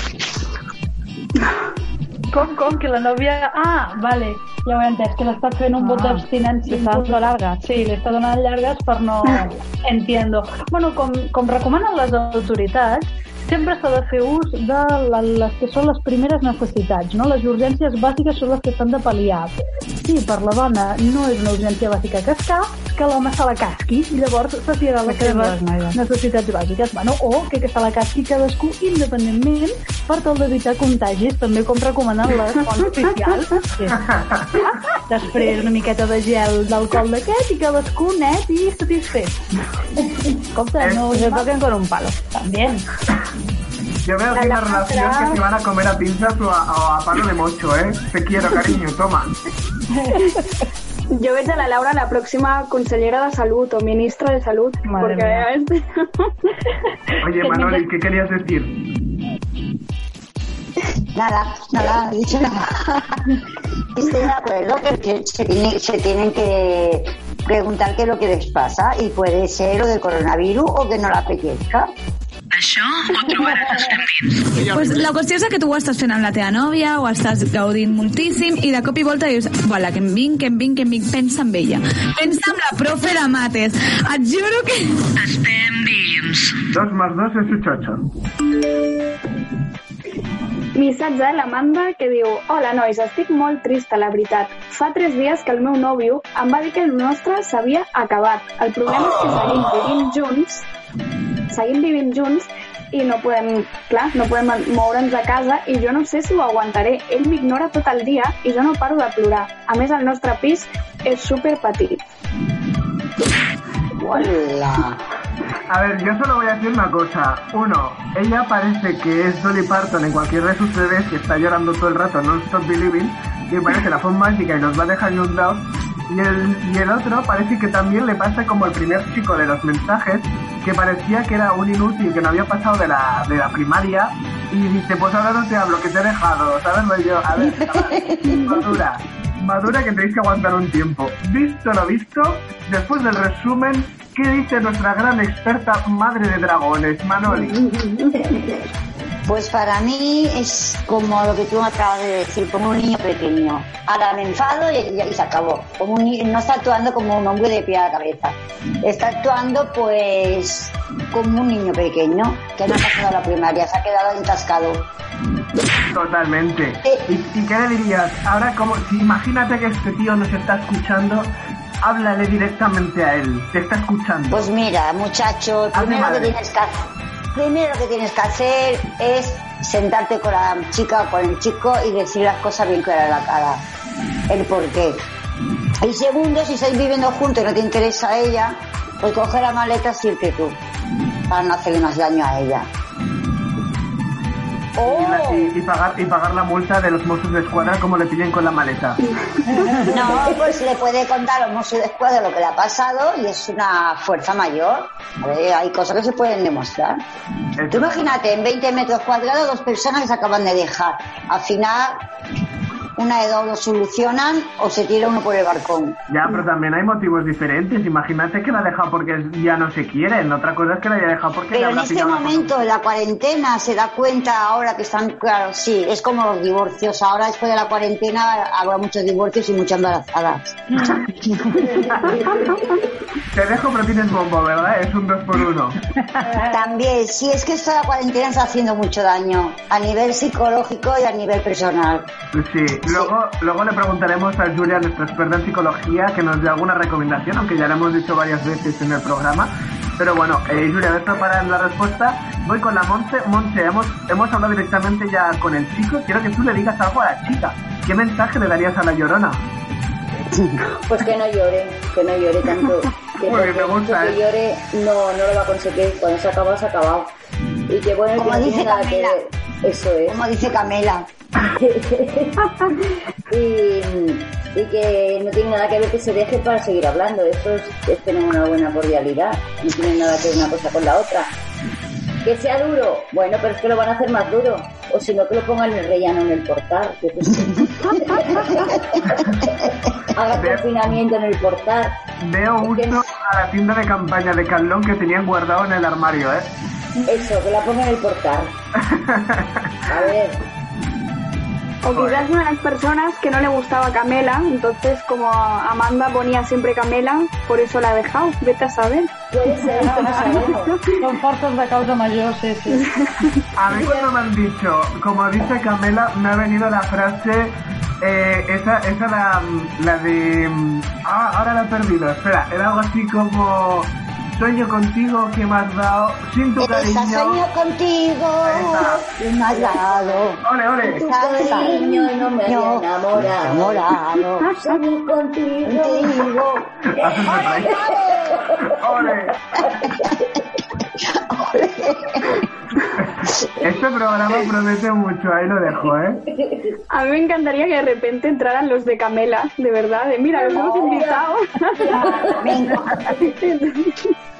Com, com, que la nòvia... Ah, vale, ja ho he entès, que l'està fent un vot d'abstinència. li està donant largues. Sí, li està donant llargues per no... Entiendo. Bueno, com, com recomanen les autoritats, sempre s'ha de fer ús de les que són les primeres necessitats, no? Les urgències bàsiques són les que s'han de pal·liar. Si per la dona no és una urgència bàsica cascar, que l'home se la casqui i llavors s'atirà les seves necessitats bàsiques. Bueno, o que, que se la casqui cadascú independentment per tal d'evitar contagis, també com recomanen les fonts oficials. Sí. Després una miqueta de gel d'alcohol d'aquest i cadascú net i satisfet. Escolta, no Se toquen con un palo. També. Yo veo aquí una relación que se van a comer a pinzas o a, o a palo de mocho, ¿eh? Te quiero, cariño, toma. Yo veig a la Laura la próxima consellera de salud o ministra de salud. Madre porque mía. Oye, Manoli, ¿qué querías decir? Nada, nada, he dicho nada. Estoy de acuerdo que se, tiene- se tienen que preguntar qué es lo que les pasa y puede ser lo del coronavirus o que no la apetezca. Això ho trobaràs als pendents. Pues la qüestió és que tu ho estàs fent amb la teva nòvia, o estàs gaudint moltíssim, i de cop i volta dius, voilà, que em vinc, que em vinc, que em vinc, pensa en ella. Pensa en la profe de mates. Et juro que... Estem dins. Dos más dos es un chocho. Missatge de l'Amanda que diu Hola, nois, estic molt trista, la veritat. Fa tres dies que el meu nòvio em va dir que el nostre s'havia acabat. El problema és que seguim vivint junts, seguim vivint junts i no podem, clar, no podem moure'ns a casa i jo no sé si ho aguantaré. Ell m'ignora tot el dia i jo no paro de plorar. A més, el nostre pis és super petit. Hola. A ver, yo solo voy a decir una cosa. Uno, ella parece que es Dolly Parton en cualquier de sus CDs que está llorando todo el rato, no stop believing, y parece la font mágica y nos va a dejar inundados. Y el, y el otro parece que también le pasa como el primer chico de los mensajes, que parecía que era un inútil, que no había pasado de la, de la primaria, y dice, pues ahora no te hablo, que te he dejado, ¿sabes? Rollo, a ver, chaval, madura. Madura que tenéis que aguantar un tiempo. Visto lo visto, después del resumen, ¿qué dice nuestra gran experta madre de dragones, Manoli? Pues para mí es como lo que tú acabas de decir, como un niño pequeño. Ahora me enfado y, y- se acabó. Como un no está actuando como un hombre de pie a la cabeza. Está actuando pues como un niño pequeño que no ha pasado la primaria, se ha quedado entascado. Totalmente. ¿Y, y qué le dirías? Ahora, como, si imagínate que este tío nos está escuchando, háblale directamente a él. Te está escuchando. Pues mira, muchacho, primero que tienes que hacer, primero que tienes que hacer es sentarte con la chica o con el chico y decir las cosas bien claras a la cara. El por qué. Y segundo, si estáis viviendo juntos y no te interesa a ella, pues coge la maleta y irte tú. Para no hacerle más daño a ella. Y, y pagar, y pagar la multa de los Mossos de Escuadra como le pillen con la maleta. No, pues le puede contar a los Mossos de Escuadra lo que le ha pasado y es una fuerza mayor. A ver, hay cosas que se pueden demostrar. Tú imagínate, en 20 metros cuadrados, dos personas que se acaban de dejar. Al final, una de dos lo solucionan o se tira uno por el balcón. Ya, pero también hay motivos diferentes. Imagínate que la ha dejado porque ya no se quieren. Otra cosa es que la haya dejado porque Pero en este momento, en la cuarentena, se da cuenta ahora que están, claro, sí, es como los divorcios. Ahora, después de la cuarentena, habrá muchos divorcios y muchas embarazadas. Te dejo, pero tienes bombo, ¿verdad? Es un dos por uno. También, sí, es que esto de la cuarentena está haciendo mucho daño a nivel psicológico y a nivel personal. Sí, luego, luego le preguntaremos a Julia, nuestra experta en psicología, que nos dé alguna recomendación, aunque ya lo hemos dicho varias veces en el programa. Pero bueno, eh, Julia, ¿ves preparada la respuesta? Voy con la Monse. Monse, hemos, hemos hablado directamente ya con el chico. Quiero que tú le digas algo a la chica. ¿Qué mensaje le darías a la llorona? Pues que no llore, que no llore tanto. Que Muy bien, porque me gusta, mucho que ¿eh? llore no, no lo va a conseguir. Cuando se ha acabado, se ha acabado. Y que bueno, Como que no dice tiene nada que Camila. ver. Eso es. Como dice Camela. y, y que no tiene nada que ver que se deje para seguir hablando. Esto es, es tener una buena cordialidad. No tiene nada que ver una cosa con la otra. Que sea duro, bueno, pero es que lo van a hacer más duro. O si no, que lo pongan en el rellano en el portal. Haga confinamiento en el portal. Veo mucho a la tienda de campaña de Carlón que tenían guardado en el armario, ¿eh? Eso, que la ponga en el portal. A ver. O quizás unas personas que no le gustaba Camela, entonces como Amanda ponía siempre Camela, por eso la ha dejado. Vete a saber. Puede ser, no. Son de causa mayor, sí, sí. A mí cuando me han dicho, como dice Camela, me ha venido la frase, eh, esa, esa la, la de... Ah, ahora la he perdido, espera, era algo así como... Sueño contigo que me has dado, sin tu Esa cariño. sueño contigo y me has dado. Ole, ole. Tu cariño no me había enamorado. enamorado. Soy contigo. Contigo. Ole. Este programa promete mucho, ahí lo dejo, ¿eh? A mí me encantaría que de repente entraran los de Camela, de verdad, de mira, los hemos invitado.